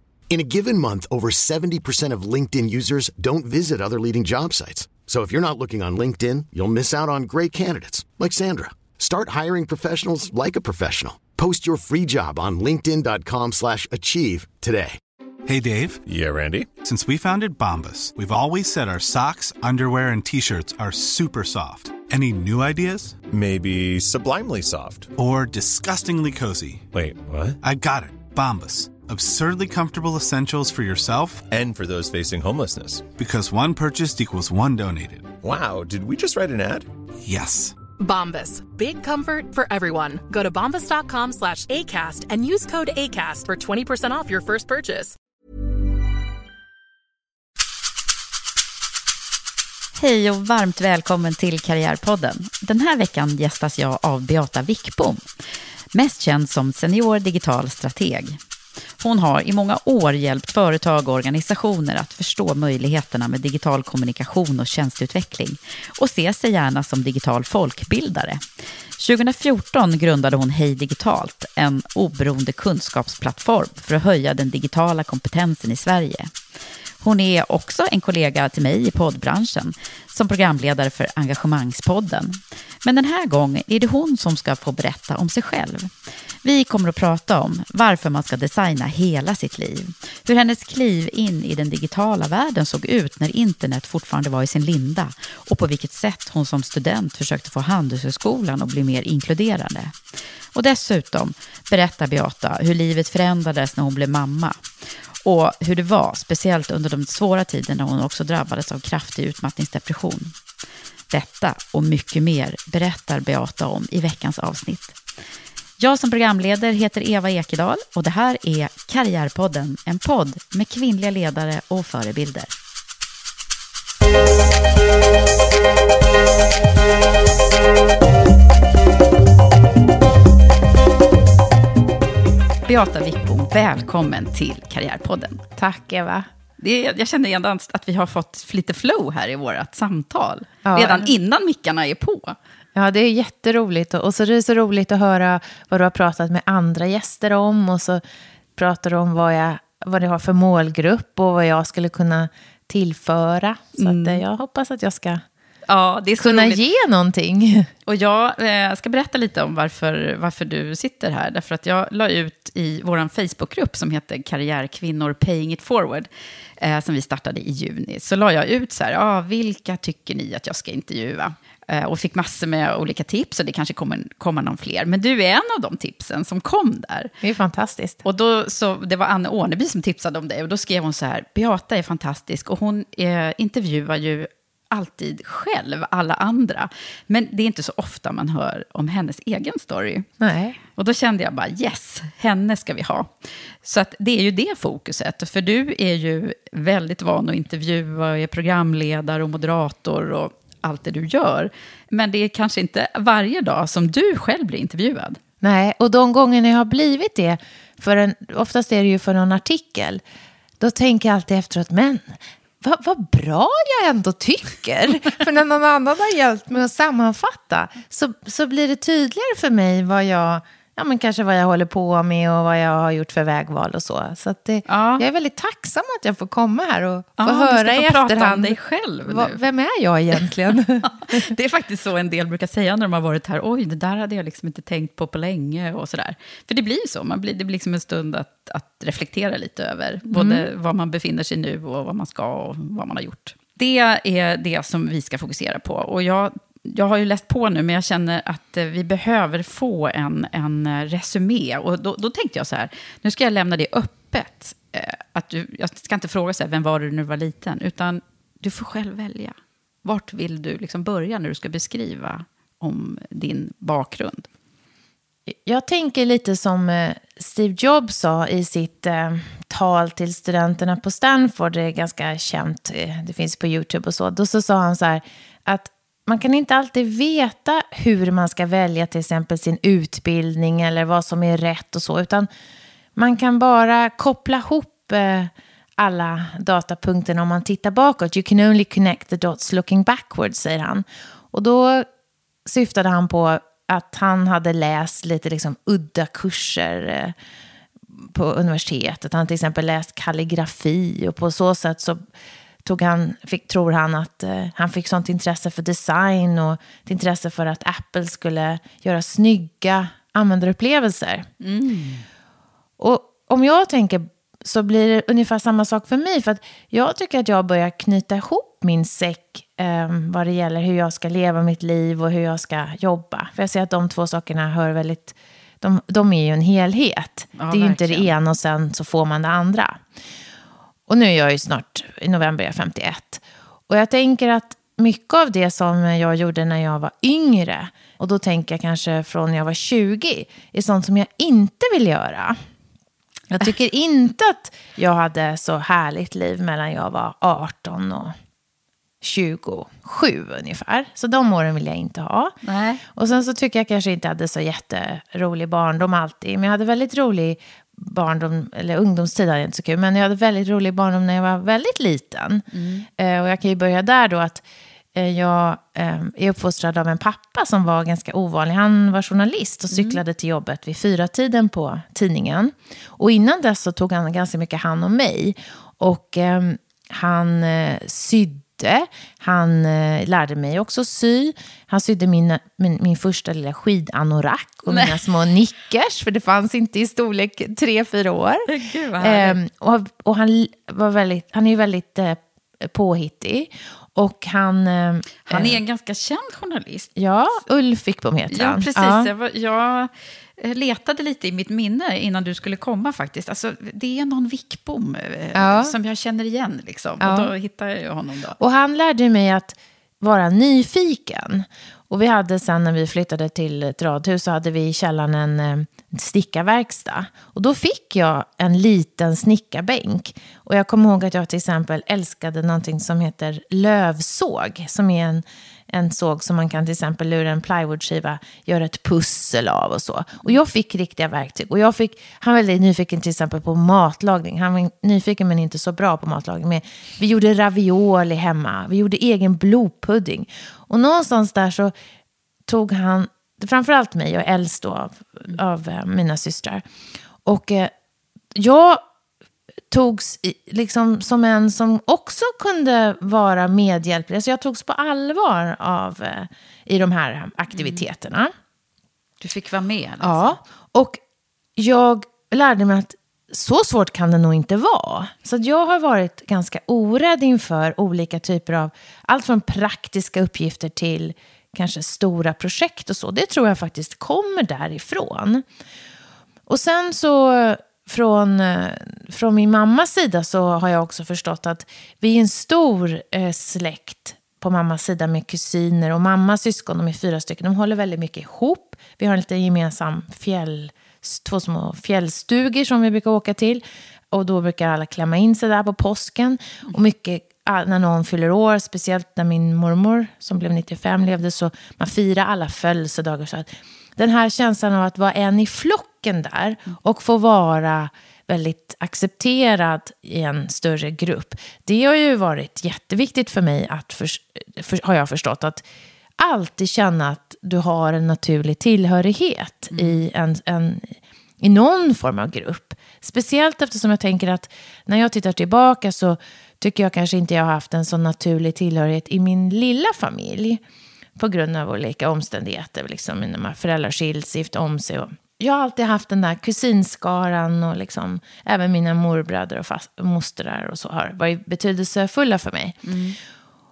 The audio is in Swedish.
In a given month, over 70% of LinkedIn users don't visit other leading job sites. So if you're not looking on LinkedIn, you'll miss out on great candidates like Sandra. Start hiring professionals like a professional. Post your free job on linkedin.com/achieve slash achieve today. Hey Dave, Yeah, Randy. since we founded Bombus, we've always said our socks, underwear, and t-shirts are super soft. Any new ideas? Maybe sublimely soft. Or disgustingly cozy? Wait, what? I got it. Bombus. Absurdly comfortable essentials for yourself And for those facing homelessness. because one purchased equals one donated. Wow, did we just write an ad? Yes. Bombas. Big comfort for everyone. Go to bombas.com slash ACAST and use code ACAST for 20% off your first purchase. Hej och varmt välkommen till Karriärpodden. Den här veckan gästas jag av Beata Wickbom, mest känd som senior digital strateg. Hon har i många år hjälpt företag och organisationer att förstå möjligheterna med digital kommunikation och tjänsteutveckling och ser sig gärna som digital folkbildare. 2014 grundade hon Hej Digitalt, en oberoende kunskapsplattform för att höja den digitala kompetensen i Sverige. Hon är också en kollega till mig i poddbranschen som programledare för Engagemangspodden. Men den här gången är det hon som ska få berätta om sig själv. Vi kommer att prata om varför man ska designa hela sitt liv, hur hennes kliv in i den digitala världen såg ut när internet fortfarande var i sin linda och på vilket sätt hon som student försökte få Handelshögskolan att bli mer inkluderande. Och dessutom berättar Beata hur livet förändrades när hon blev mamma och hur det var, speciellt under de svåra tiderna hon också drabbades av kraftig utmattningsdepression. Detta och mycket mer berättar Beata om i veckans avsnitt. Jag som programledare heter Eva Ekedal och det här är Karriärpodden, en podd med kvinnliga ledare och förebilder. Beata Wickbom, välkommen till Karriärpodden. Tack Eva. Det jag känner redan att vi har fått lite flow här i vårt samtal. Ja. Redan innan mickarna är på. Ja, det är jätteroligt. Och så är det så roligt att höra vad du har pratat med andra gäster om. Och så pratar du om vad, jag, vad du har för målgrupp och vad jag skulle kunna tillföra. Så att, eh, jag hoppas att jag ska Ja, det är kunna roligt. ge någonting. Och jag eh, ska berätta lite om varför, varför du sitter här. Därför att jag la ut i vår Facebookgrupp som heter Karriärkvinnor Paying It Forward, eh, som vi startade i juni, så la jag ut så här, ah, vilka tycker ni att jag ska intervjua? Eh, och fick massor med olika tips och det kanske kommer komma någon fler. Men du är en av de tipsen som kom där. Det är fantastiskt. Och då, så, det var Anne Åneby som tipsade om det. Och då skrev hon så här, Beata är fantastisk och hon eh, intervjuar ju alltid själv alla andra. Men det är inte så ofta man hör om hennes egen story. Nej. Och då kände jag bara yes, henne ska vi ha. Så att det är ju det fokuset. För du är ju väldigt van att intervjua, är programledare och moderator och allt det du gör. Men det är kanske inte varje dag som du själv blir intervjuad. Nej, och de gångerna jag har blivit det, för en, oftast är det ju för någon artikel, då tänker jag alltid efteråt, men vad, vad bra jag ändå tycker. för när någon annan har hjälpt mig att sammanfatta så, så blir det tydligare för mig vad jag, ja men kanske vad jag håller på med och vad jag har gjort för vägval och så. Så det, Ja. jag är väldigt tacksam att jag får komma här och få Ja, du höra i få prata efterhand. om dig själv vad- vem är jag egentligen? Det är faktiskt så en del brukar säga när de har varit här. Oj, det där hade jag liksom inte tänkt på på länge och sådär. För det blir ju så. Man blir, det blir liksom en stund att, att reflektera lite över både var man befinner sig nu och vad man ska och vad man har gjort. Det är det som vi ska fokusera på. Och jag, jag har ju läst på nu, men jag känner att eh, vi behöver få en, en eh, resumé. Och då, då tänkte jag så här, nu ska jag lämna det öppet. Eh, att du, jag ska inte fråga så här, vem var du när du var liten, utan du får själv välja. Vart vill du liksom börja när du ska beskriva om din bakgrund? Jag tänker lite som Steve Jobs sa i sitt tal till studenterna på Stanford. Det är ganska känt, det finns på YouTube och så. Då så sa han så här att man kan inte alltid veta hur man ska välja till exempel sin utbildning eller vad som är rätt och så. Utan man kan bara koppla ihop eh, alla datapunkterna om man tittar bakåt. You can only connect the dots looking backwards, säger han. Och då syftade han på att han hade läst lite liksom udda kurser eh, på universitetet. Han till exempel läst kalligrafi och på så sätt så tog han, fick, tror han att eh, han fick sånt intresse för design och ett intresse för att Apple skulle göra snygga användarupplevelser. Mm. Och om jag tänker så blir det ungefär samma sak för mig. För att jag tycker att jag börjar knyta ihop min säck eh, vad det gäller hur jag ska leva mitt liv och hur jag ska jobba. För jag ser att de två sakerna hör väldigt... De, de är ju en helhet. Ja, det är verkligen. ju inte det ena och sen så får man det andra. Och nu är jag ju snart, i november är jag 51. Och jag tänker att mycket av det som jag gjorde när jag var yngre, och då tänker jag kanske från när jag var 20, är sånt som jag inte vill göra. Jag tycker inte att jag hade så härligt liv mellan jag var 18 och 27 ungefär. Så de åren vill jag inte ha. Nej. Och sen så tycker jag kanske inte hade så jätterolig barndom alltid. Men jag hade väldigt rolig barndom, eller ungdomstid hade jag inte så kul. Men jag hade väldigt rolig barndom när jag var väldigt liten. Mm. Eh, och jag kan ju börja där då att eh, jag eh, är uppfostrad av en pappa som var ganska ovanlig. Han var journalist och mm. cyklade mm. till jobbet vid fyra tiden på tidningen. Och innan dess så tog han ganska mycket hand om mig. Och eh, han eh, sydde sydde. Han eh, lärde mig också sy. Han sydde min, min, min första lilla skidanorak och Nej. mina små nickers, för det fanns inte i storlek tre fyra år. Gud, eh, och och han, var väldigt, han är ju väldigt eh, påhittig. Och han... Eh, han är en ganska känd journalist. Ja, Ulf Wickbom heter han. Ja, precis. Ja. Jag, jag Eh, letade lite i mitt minne innan du skulle komma faktiskt. Alltså, det är någon Wickbom eh, ja. som jag känner igen. Liksom. Ja. Och då hittade jag honom. Då. Och han lärde mig att vara nyfiken. Och vi hade sen när vi flyttade till ett radhus så hade vi i källaren en eh, snickarverkstad. Och då fick jag en liten snickarbänk. Och jag kommer ihåg att jag till exempel älskade någonting som heter lövsåg. Som är en, en såg som man kan till exempel ur en plywoodskiva göra ett pussel av och så. Och jag fick riktiga verktyg. Och jag fick, han var väldigt nyfiken till exempel på matlagning. Han var nyfiken men inte så bra på matlagning. Men vi gjorde ravioli hemma. Vi gjorde egen blodpudding. Och någonstans där så tog han, framförallt mig, och äldst då av, av eh, mina systrar. Och eh, jag togs liksom som en som också kunde vara medhjälplig. Alltså jag togs på allvar av, eh, i de här aktiviteterna. Mm. Du fick vara med? Liksom. Ja, och jag lärde mig att så svårt kan det nog inte vara. Så jag har varit ganska orädd inför olika typer av, allt från praktiska uppgifter till kanske stora projekt och så. Det tror jag faktiskt kommer därifrån. Och sen så från, eh, från min mammas sida så har jag också förstått att vi är en stor eh, släkt på mammas sida med kusiner och mammas syskon, de är fyra stycken. De håller väldigt mycket ihop. Vi har en liten gemensam fjäll, två små fjällstugor som vi brukar åka till. Och då brukar alla klämma in sig där på påsken. Och mycket när någon fyller år, speciellt när min mormor som blev 95 levde, så man firar alla födelsedagar. Så att den här känslan av att vara en i flocken där och få vara väldigt accepterad i en större grupp. Det har ju varit jätteviktigt för mig att, för, för, har jag förstått, att alltid känna att du har en naturlig tillhörighet mm. i, en, en, i någon form av grupp. Speciellt eftersom jag tänker att när jag tittar tillbaka så tycker jag kanske inte jag har haft en så naturlig tillhörighet i min lilla familj på grund av olika omständigheter. Liksom, mina föräldrar skiljs, gift om sig. Och jag har alltid haft den där kusinskaran och liksom, även mina morbröder och fast, mostrar och så har varit betydelsefulla för mig. Mm.